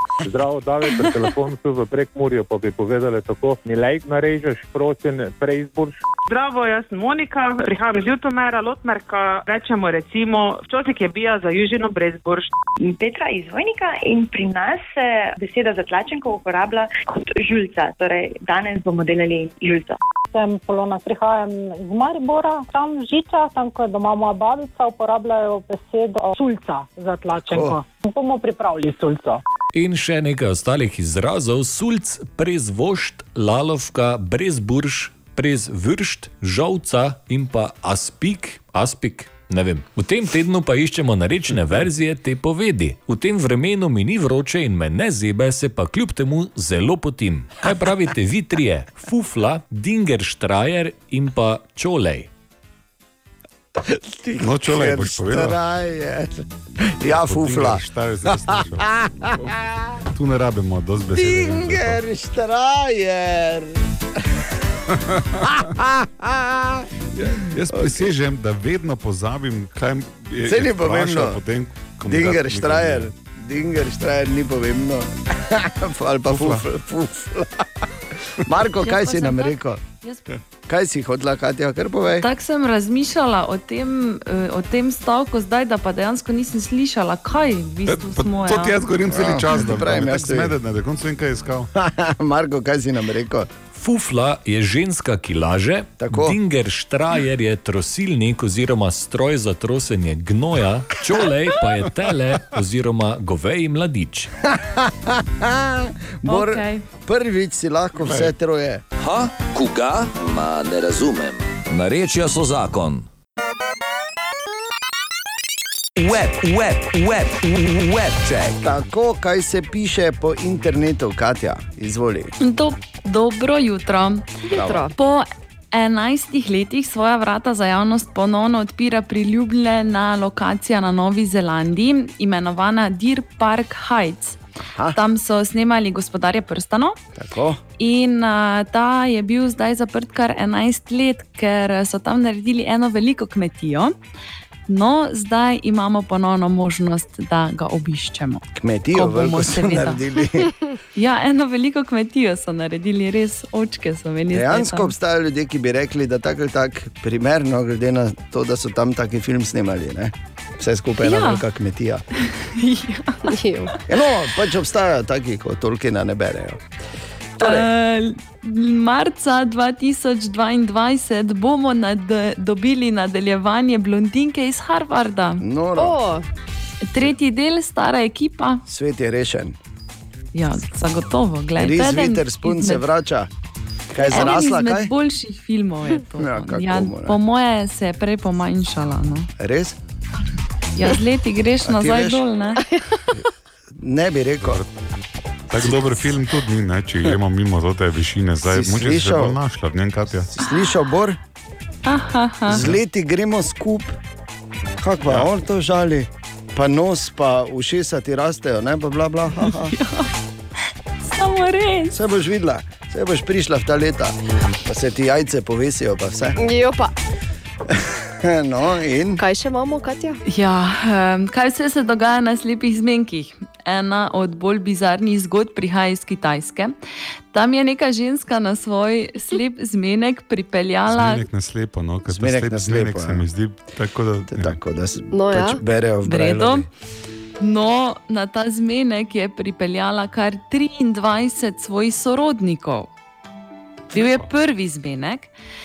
Zdravo, David, pri telefonu tu v prekmurju pa bi povedali tako, mi lajk narežeš, prosim, prej izboljš. Zdravo, jaz sem Monika, prihajam iz Ljutomera, Lotmerka, rečemo recimo, včasih je bija za južino brez borš. Petra iz Vojnika in pri nas se beseda za tlačenko uporablja kot žulca. Torej, danes bomo delali žulco. Sem Polona, prihajam iz Maribora, tam žiča, tam, ko je doma moja babica, uporabljajo besedo sulca za tlačenko. Oh. Bomo pripravili sulco. In še nekaj ostalih izrazov: sulc, prezvošt, lalovka, brezburš, prezvršt, žolca in pa aspik, aspik. Ne vem. V tem tednu pa iščemo narečne verzije te povedi. V tem vremenu mi ni vroče in me ne zebe, se pa kljub temu zelo potim. Kaj pravite vi trije? Fufla, dinger štrajer in pa čolej. No, čolej boš povedal. Ja, fufla. Tu ne rabimo, dosti besed. Dinger, štrajer. Jaz prisežem, da vedno pozabim, kaj je. Vse ni pomembno. Potem, Dinger, štrajer. Dinger, štrajer ni pomembno. Ali pa fufla. fufla. Marko, kaj si sem nam tak- rekel? jaz- Kaj si hodila, Katja, kar povej? Tako sem razmišljala o tem, eh, o tem stavku zdaj, da pa dejansko nisem slišala, kaj v bistvu Pa smo. To ja. ti jaz govorim cel Ja, čas, da pravim, jaz tudi. smedem, da koncu vem, kaj iskal. Marko, kaj si nam rekel? Fufla je ženska, ki laže, Tako. dinger štrajer je trosilnik oziroma stroj za trosenje gnoja, čolej pa je tele oziroma goveji mladič. Bor, Okej. Prvič si lahko vse troje. Ha, koga? Ma ne razumem. Narečja so zakon. Web, web, web, web check. Tako, kaj se piše po internetu, Katja, izvoli. Do, dobro jutro. Jutro. Po enajstih letih svoja vrata za javnost ponovno odpira priljubljena lokacija na Novi Zelandiji, imenovana Deer Park Heights. Tam so snemali gospodarje prstanov. Tako. In uh, ta je bil zdaj zaprt kar 11 let, ker so tam naredili eno veliko kmetijo. No, zdaj imamo ponovno možnost, da ga obiščemo. Kmetijo, bomo seveda. naredili. Ja, eno veliko kmetijo so naredili, res očke so zdaj Dejansko obstajajo ljudje, ki bi rekli, da tako ali tako primerno, glede na to, da so tam taki film snemali. Ne? Vse skupaj je ena Ja. velika kmetija. ja. Ja, no, pač obstajajo taki, kot Tolkiena ne berejo. Uh, marca 2022 bomo nad, dobili nadaljevanje blondinke iz Harvarda. No, no. Tretji del, stara ekipa. Svet je rešen. Ja, zagotovo. Glej, Res eden Witherspoon se izmed- vrača. Kaj je eden zrasla? izmed Kaj? boljših filmov je to. Ja, ja, po moje se je prej pomanjšala. No. Res? Ja, z leti greš nazaj veš? dol. Ne? Ne bi rekel. Tako dober film tudi ni, ne, če gremo mimo te višine. Zdaj, Si moče se slišal? bolj našla njem, Katja. Slišal Bor? Aha, Z leti gremo skupaj. Kako pa ja. on to žali? Pa nos, pa ušesa ti rastejo, ne pa bla bla. ha, ha. Samo res. Vse boš videla, vse boš prišla v ta leta, pa se ti jajce povesijo, pa vse. Jo pa. No, in? Kaj še imamo, Katja? Ja, em, kaj vse se dogaja na slepih zmenkih? Ena od bolj bizarnih zgodb prihaja iz Kitajske. Tam je neka ženska na svoj slep zmenek pripeljala. Zmenek na slepo, no, ker Zmenek slep na zmenek slepo, se ja. mi zdi tako, da, ja. tako, da se No, ja. pač berejo v redu. No, na ta zmenek je pripeljala kar 23 svojih sorodnikov. Bil je prvi zmenek.